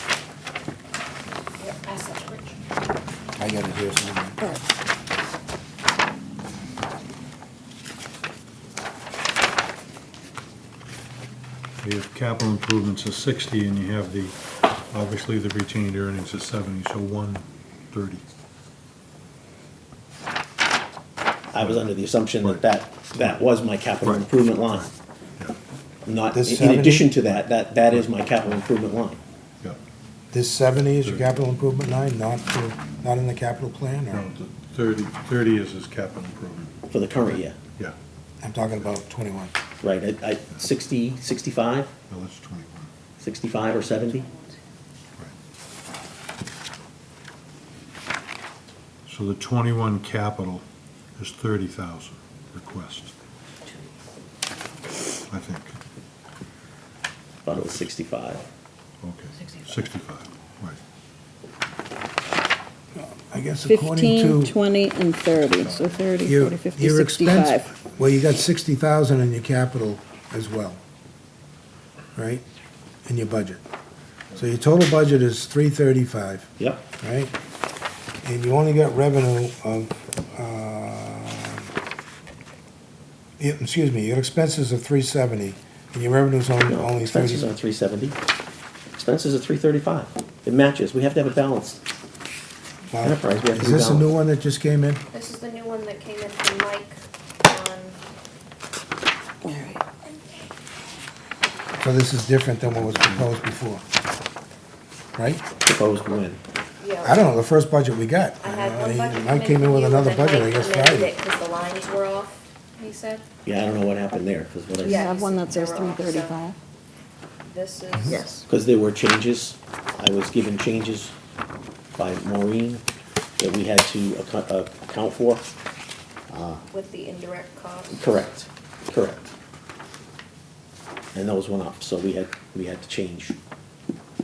Yeah, pass that to Rich. I got it here somewhere. You have capital improvements of sixty, and you have the, obviously, the retained earnings of seventy, so one thirty. I was under the assumption that Right. that, that was my capital Right. improvement line. Yeah, Not, This in 70? addition to that, that, that is my capital improvement line. yeah. This seventy is your capital improvement line, not the, not in the capital plan, or, No, the thirty, thirty is his capital improvement, for the current year, yeah. I'm talking about twenty-one. right? I, I, sixty, sixty-five, No, that's twenty-one, sixty-five or seventy? right. So the twenty-one capital is thirty thousand request. I think, Thought it was sixty-five. okay, sixty-five, right. I guess according 15, to 20, and 30, so 30, your, 40, 50, your expense, 65. well, you got sixty thousand in your capital as well, right? In your budget. So your total budget is three thirty-five. Yep, right? And you only got revenue of, uh, yeah, excuse me, your expenses are three seventy, and your revenue's only, no, only expenses are thirty. three seventy, expenses are three thirty-five. It matches, we have to have it balanced. Wow. enterprise, we have to Is this a rebalance. new one that just came in? This is the new one that came in from Mike on, So this is different than what was proposed before, right? Proposed when? yeah. I don't know, the first budget we got. I had I one mean, budget come Mike in came in from with you, another and then budget, I Mike guess, amended Friday. it 'cause the lines were off, he said. Yeah, I don't know what happened there, because what We I, Yeah. have one that says They're all 335. This is. because there were changes, I was given changes by Maureen that we had to account, uh, account for. With the indirect cost. Correct, correct. And those went up, so we had, we had to change